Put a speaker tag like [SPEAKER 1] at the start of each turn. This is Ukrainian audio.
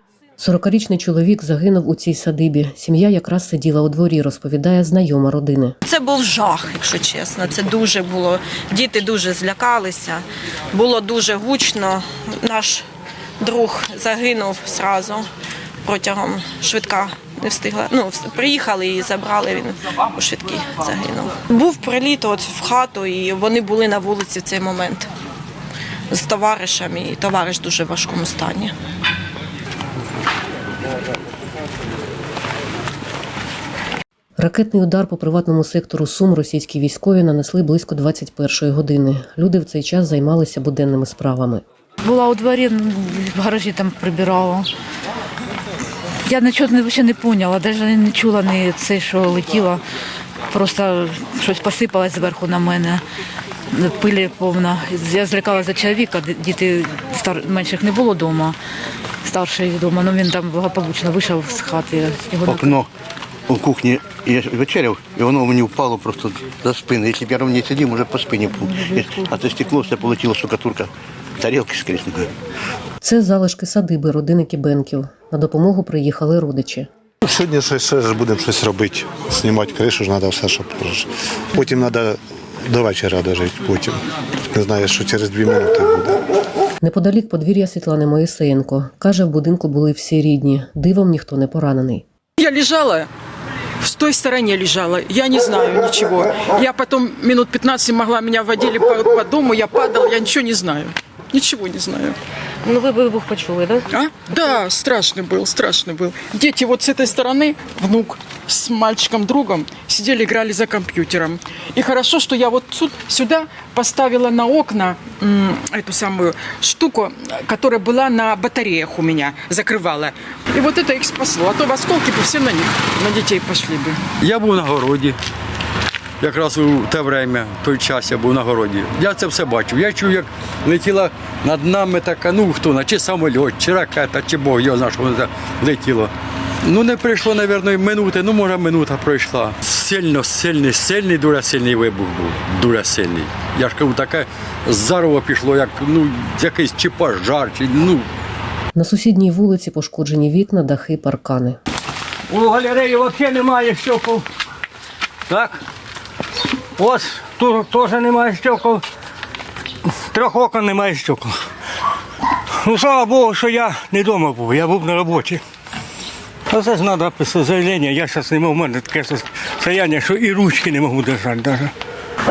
[SPEAKER 1] 40-річний чоловік загинув у цій садибі. Сім'я якраз сиділа у дворі, розповідає знайома родини.
[SPEAKER 2] Це був жах, якщо чесно. Це дуже було. Діти дуже злякалися. Було дуже гучно. Наш друг загинув зразу протягом швидка. Не встигла. Ну, приїхали і забрали. Він у швидкій загинув. Був приліт от в хату, і вони були на вулиці в цей момент з товаришами. І товариш дуже в важкому стані.
[SPEAKER 1] Ракетний удар по приватному сектору Сум російські військові нанесли близько 21-ї години. Люди в цей час займалися буденними справами.
[SPEAKER 3] Була у дворі, в гаражі там прибирала. Я нічого не, не поняла, навіть не чула ні це, що летіло. Просто щось посипалось зверху на мене. Пилі повна. Я злякалася за чоловіка, діти стар... менших не було вдома, старший вдома, ну він там благополучно вийшов з хати. Його
[SPEAKER 4] окно у кухні я вечеряв, і воно мені впало просто за спину. Якщо б я ровні сидів, може по спині був. А це стекло, все полетіло штукатурка, тарілки скрізь.
[SPEAKER 1] Це залишки садиби родини Кібенків. На допомогу приїхали родичі.
[SPEAKER 5] Сьогодні ще, ще ж будемо щось робити. Знімати кришу ж треба все, щоб потім треба до вечора дожити. Потім не знаю, що через дві минути буде.
[SPEAKER 1] Неподалік подвір'я Світлани Моїсеєнко. Каже, в будинку були всі рідні. Дивом ніхто не поранений.
[SPEAKER 6] Я лежала, в той стороне лежала, я не знаю ничего. Я потом минут 15 могла, меня водили по, по дому, я падала, я ничего не знаю. Ничего не знаю.
[SPEAKER 1] Ну ви вибух почули, так?
[SPEAKER 6] А? Да, страшный был, страшный был. Дети вот с этой стороны, внук с мальчиком-другом сидели, играли за компьютером. И хорошо, что я вот тут, сюда поставила на окна м, эту самую штуку, которая была на батареях у меня, закрывала. И вот это их спасло. А то в осколки бы все на них, на детей пошли бы.
[SPEAKER 7] Я був на городі. Якраз у те время, в той час я був на городі. Я це все бачив. Я чув, як летіла над нами така, ну хто, на чи самоліт, чи ракета, чи Бог, його знає, що воно летіло. Ну не прийшло, мабуть, минути, ну може минута пройшла. Сильно, сильний, сильний, дуже сильний вибух був. Дуже сильний. Я ж кажу, таке зарово пішло, як ну, якийсь чи пожар, чи ну
[SPEAKER 1] На сусідній вулиці пошкоджені вікна, дахи, паркани.
[SPEAKER 8] У галереї взагалі немає стекол. Так. Ось тут теж немає стекол. Трьох окон немає стекол. Ну, слава Богу, що я не вдома був, я був на роботі. А це ж треба писати заявлення. Я зараз не можу, в мене таке состояние, що і ручки не можу держати навіть.